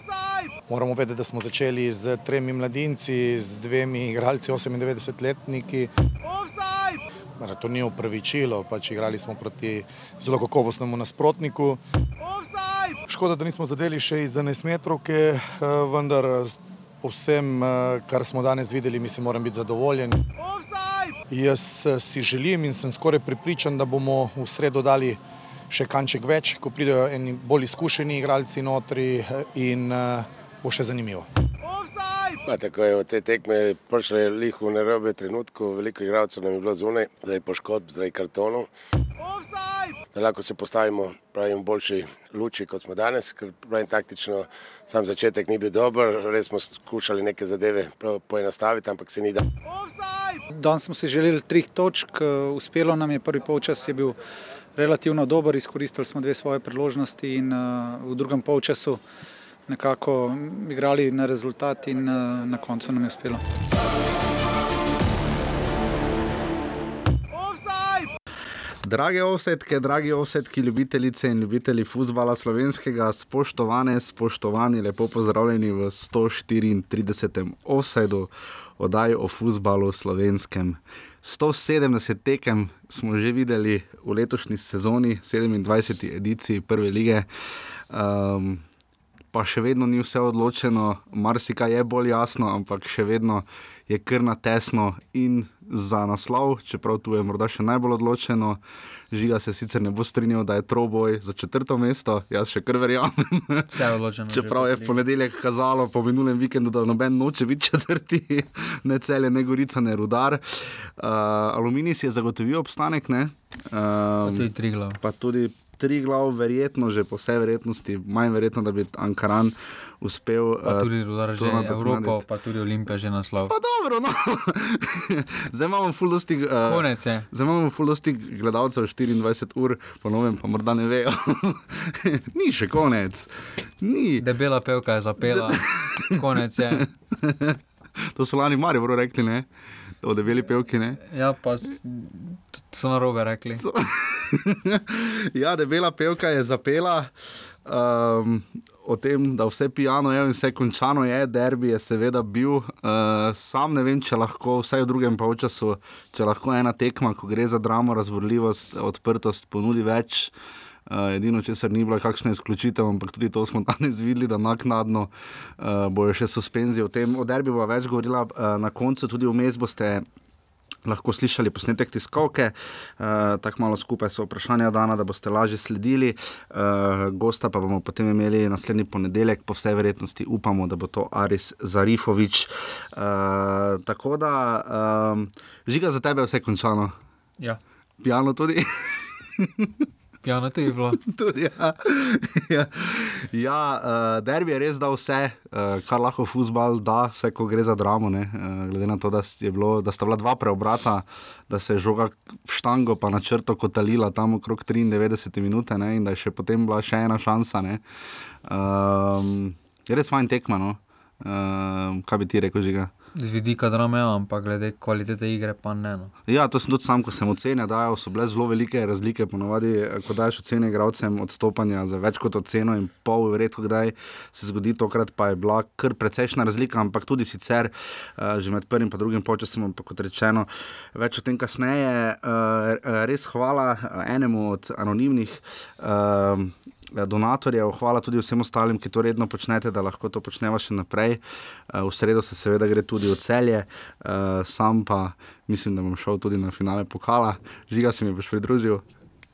Moramo vedeti, da smo začeli z tremi mladinci, z dvemi igralci 98-letniki. To ni upravičilo, pač igrali smo proti zelo kakovostnemu nasprotniku. Škoda, da nismo zadeli še iz enajstmetrovke, vendar po vsem, kar smo danes videli, mislim, moram biti zadovoljen. Jaz si želim in sem skoraj prepričan, da bomo v sredo dali še kanček več, ko pridejo bolj izkušeni igralci notri in bo še zanimivo. Pa tako je od te tekme prišlo lih v narobe trenutku, veliko igralcev nam je bilo zunaj, zdaj poškodb, zdaj kartonov. da lahko se postavimo pravim, v boljši luči, kot smo danes. Ker pravim, taktično sam začetek ni bil dober, res smo skušali neke zadeve poenostaviti, ampak se ni da. Danes smo si želeli trih točk, uspelo nam je prvi polčas, je bil relativno dober, izkoristili smo dve svoje priložnosti in v drugem polčasu nekako igrali na rezultat in na koncu nam je uspelo. Drage osetke, dragi osetki, ljubitelice in ljubitelji futbola slovenskega, spoštovane, spoštovani, lepo pozdravljeni v 134. offsetu oddaji o futbalu slovenskem. 170 tekem smo že videli v letošnji sezoni, 27. ediciji Prve lige. Um, pa še vedno ni vse odločeno, marsikaj je bolj jasno, ampak še vedno je krna tesno in za naslov, čeprav tu je morda še najbolj odločeno. Žiga se sicer ne bo strinjal, da je troboj za četrto mesto, jaz še kar verjamem. Vse odločeno. Čeprav je v ponedeljek kazalo po minulem vikendu, da noben noče biti četrti, ne celje, ne gorica, ne rudar. Uh, aluminij si je zagotovil obstanek, ne? Uh, pa tudi tri glav. Pa tudi tri glav, verjetno, že po vsej verjetnosti, manj verjetno, da bi Ankaran uspel. Pa tudi rudar že Evropo, pa tudi Olimpija že naslov. Pa dobro, no. zdaj imamo fuldosti. Uh, Konec je. Zdaj imamo fuldosti gledalcev 24 ur, ponovim, pa morda ne vejo. Ni še konec. Ni. Debela pevka je zapela, konec je. to so lani Mari vrlo rekli, ne? O debeli pevki, ne? Ja, pa so na robe rekli. So... ja, debela pevka je zapela. Um, o tem, da vse pijano je in vse končano je, derbi je seveda bil. Uh, sam ne vem, če lahko, vsaj v drugem polčasu, če lahko ena tekma, ko gre za dramo, razborljivost, odprtost, ponudi več. Uh, edino, če se ni bila kakšna izključitev, ampak tudi to smo danes videli, da naknadno uh, bojo še suspenzije. O tem, o derbi bo več govorila uh, na koncu, tudi vmes boste lahko slišali posnetek tiskovke, uh, tako malo skupaj so vprašanja dana, da boste lažje sledili. Uh, gosta pa bomo potem imeli naslednji ponedeljek, po vsej verjetnosti upamo, da bo to Aris Zarifovič. Uh, tako da, um, žiga za tebe vse končano. Ja. Pijano tudi. Ja, na to je bilo. Tudi, ja, ja. ja uh, derbi je res dal vse, uh, kar lahko futbal da, vse, ko gre za dramo. Uh, glede na to, da, bilo, da sta bila dva preobrata, da se je žoga štango, pa na črto kotalila tam okrog 93 minut, in da je še potem bila še ena šansa. Um, je res fajn tekma. No? Uh, kaj bi ti rekel, žiga? Z vidika drame, ampak glede kvalitete igre, pa ne. No. Ja, to sem tudi sam, ko sem ocenil, da so bile zelo velike razlike. Ponovadi, ko daš ocene igralcem odstopanja za več kot oceno in pol, redko kdaj se zgodi, tokrat pa je bila kar precejšna razlika, ampak tudi sicer, uh, že med prvim in drugim počasom, ampak kot rečeno, več o tem kasneje. Uh, res hvala enemu od anonimnih. Uh, donatorjev, hvala tudi vsem ostalim, ki to redno počnete, da lahko to počnemo še naprej. Eh, v sredo se seveda gre tudi v celje, eh, sam pa mislim, da bom šel tudi na finale pokala. Žiga se mi boš pridružil.